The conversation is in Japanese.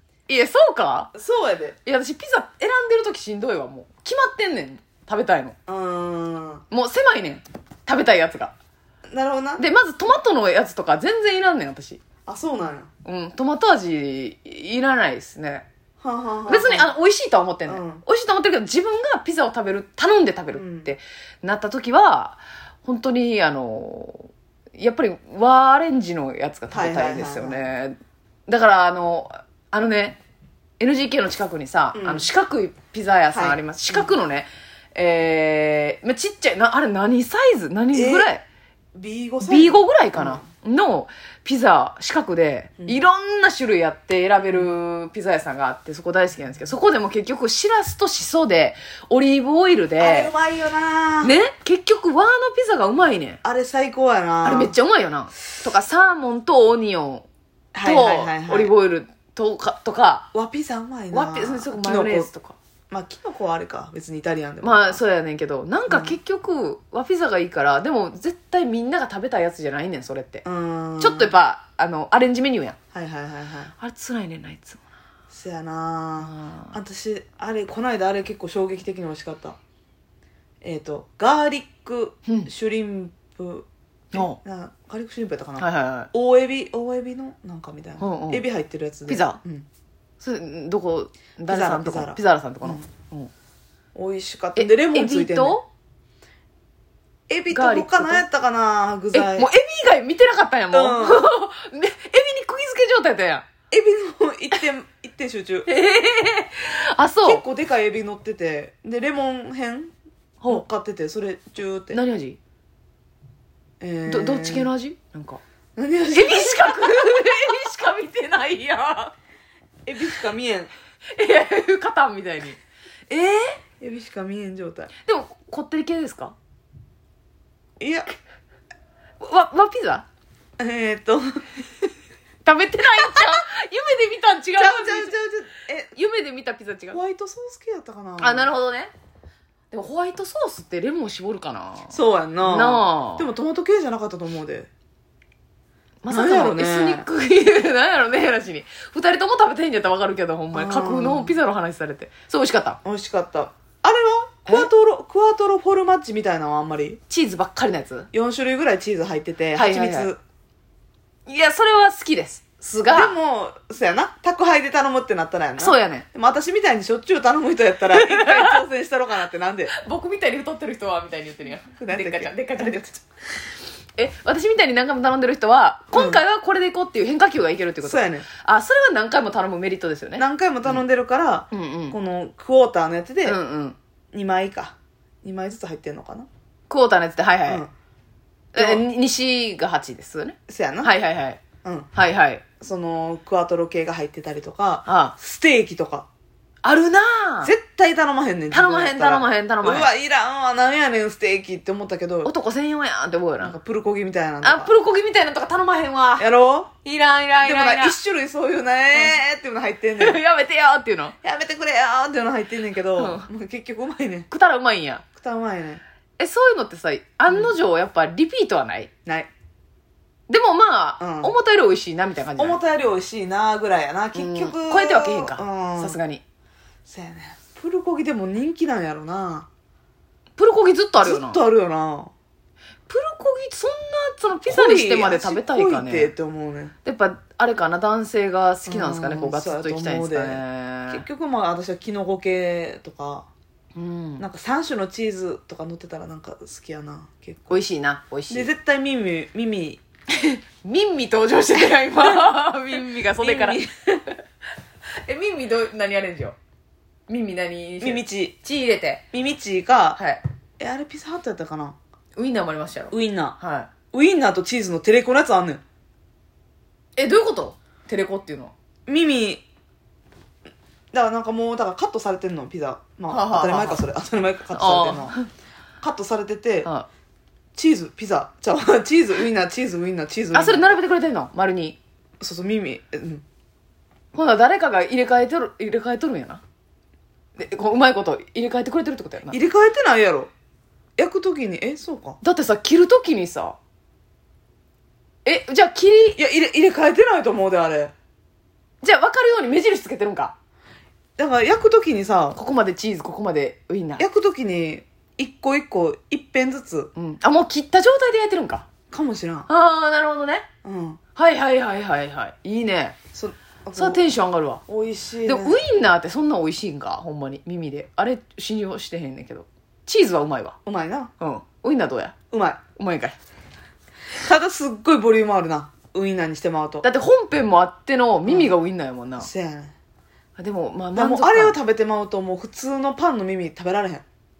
いや、そうかそうやでいや、私ピザ選んでる時しんどいわ、もう。決まってんねん。食べたいの。うーんもう狭いねん。食べたいやつが。なるほどなで、まずトマトのやつとか全然いらんねん、私。あそうなんやうん、トマト味いらないですね。はあはあはあ別に、あの、美味しいとは思ってんねん。うん美味しいと思ってるけど、自分がピザを食べる、頼んで食べるってなった時は、本当に、あの、やっぱり和アレンジのやつが食べたいんですよね。はだから、あの、あのね、NGK の近くにさ、うんあの四角いピザ屋さんあります。四角のね、えー、まあちっちゃい、な、あれ何サイズ何ぐらい、 B5 サイズ B5 ぐらいかな、のピザ四角で、うんいろんな種類やって選べるピザ屋さんがあってそこ大好きなんですけどそこでも結局しらすとしそでオリーブオイルあれでう、まいよな、ね結局和のピザがうまいねんあれ最高やなあれめっちゃうまいよなとかサーモンとオニオンゃとオリーブオイルとかとか和ピザうまいなワッピそれこそマヨネーズとかキノコまあキノコはあれか別にイタリアンでもまあそうやねんけどなんか結局和ピザがいいからでも絶対みんなが食べたいやつじゃないねんそれってうーんちょっとやっぱあのアレンジメニューやんはいはいはいはいあれ辛いねんないつもそやなあ私あれこないだあれ結構衝撃的に美味しかったえっ、とガーリックうんシュリンプ、ーおなガーリックシュリンプやったかな、はいはいはい大エビ大エビのなんかみたいな、うんうんエビ入ってるやつでピザうん、それどこ誰さんとピザーかラピザーラさんとかの、うん美味しかったでレモンついてエビんねんとエビとガーリックと他何やったかな具え材もうエビ以外見てなかったんやもう、う ねエビんに釘付け状態だやん エビの一点 一点集中結あそう構でかいエビ乗っててでレモン編乗っほかっててそれチューってう何味、えーどどっち系の味なんか何エビ味しかエ ビしか見てないやんエビしか見えんえー、カタンみたいにえー、エビしか見えん状態でもこってり系ですかいやわわピザえー、っとちゃ食うべてないんちゃう 夢で見たん違うちゃうちゃうちゃうえ夢で見たピザ違うホワイトソース系やったかなあなるほどねでもホワイトソースってレモン絞るかなそうやんななあでもトマト系じゃなかったと思うでまさなんかやろのねエスニック なんやろね話に2人とも食べてんじゃったら分かるけどほんまうにん架空のピザの話されてそう美味しかった美味しかったあれはクワトロクワトロフォルマッチみたいなのはあんまりチーズばっかりのやつ4種類ぐらいチーズ入っててはい蜂はいはい蜜いやそれは好きですすでがもそうやな宅配で頼むってなったらやなそうやねんでも私みたいにしょっちゅう頼む人やっ たら一回挑戦したろかなってなんで僕みたいに太ってる人はみたいに言ってるやん何だっけでっかちゃんえ私みたいに何回も頼んでる人は今回はこれでいこうっていう変化球がいけるってこと、そうやねあそれは何回も頼むメリットですよね何回も頼んでるから、うんうんこのクォーターのやつでうんうん2枚か2枚ずつ入ってんのかな、クォーターのやつではいはい、うんえに西が8ですよねそやな、はいはいはいうん、はいはいそのクワトロ系が入ってたりとかあステーキとかああるなぁ絶対頼まへんねん頼まへん頼まんへん頼まへんうわいらんわなんやねんステーキって思ったけど男専用やんって思うよなんなかプルコギみたいなのとかあプルコギみたいなのとか頼まへんわやろいらんいらうんいでもらんいならん一種類そういうなえーっていうの入ってんねん やめてよっていうのやめてくれよーっていうの入ってんねんけど、うんもう結局うまいねん食ったらうまいんやくたうまいねんえそういうのってさ案の定やっぱリピートはないないでもまあ、うん思ったより美味しいなみたいな感じ思ったより美味しいなーぐらいやな結局、うん超えてはけへんかうんさすがにそうやねプルコギでも人気なんやろなプルコギずっとあるずよなっとあるよなプルコギそんなそのピザにしてまで食べたいか濃味濃てっねて思うねやっぱあれかな男性が好きなんですかねうんこうガツッといきたいんですそうか結ね局まあ私はキノコ系とかうんなんか3種のチーズとか乗ってたらなんか好きやな結構美味しいな美味しでい絶対耳耳ミンミ登場してたよ今 ミンミが袖からミンミえミンミどう何アレンジよミンミ何耳チ血入れて耳チか、はいえあれピザハットやったかなウインナーもありましたよウインナはーウインナーとチーズのテレコのやつあんねんいえどういうことテレコっていうのは耳だからなんかもうだからカットされてんのピザまはあはああ当たり前かそれ当たり前かカットされてんのカットされててあチーズピザじゃあチーズウインナーチーズウインナーチーズウインナーあそれ並べてくれてんの丸にそうそう耳えうんほな誰かが入れ替えとる入れ替えとるんやなでこううまいこと入れ替えてくれてるってことやな入れ替えてないやろ焼く時にえそうかだってさ切るときにさえじゃあ切りいや入れ入れ替えてないと思うであれじゃあ分かるように目印つけてるんかだから焼く時にさここまでチーズここまでウインナー焼く時に一個一個一遍ずつうん、あもう切った状態で焼いてるんかかもしらんああなるほどねうんはいはいはいはいはいいいねそそれはテンション上がるわ美味しい、ね、でもウインナーってそんな美味しいんかほんまに耳であれ信用してへんねんけどチーズはうまいわうまいなうんウインナーどうやうまいうまいんかいただすっごいボリュームあるなウインナーにしてもらうとだって本編もあっての耳がウインナーやもんな、せやねんあでもまあだから満も足うあれを感食べてまうともう普通のパンの耳食べられへん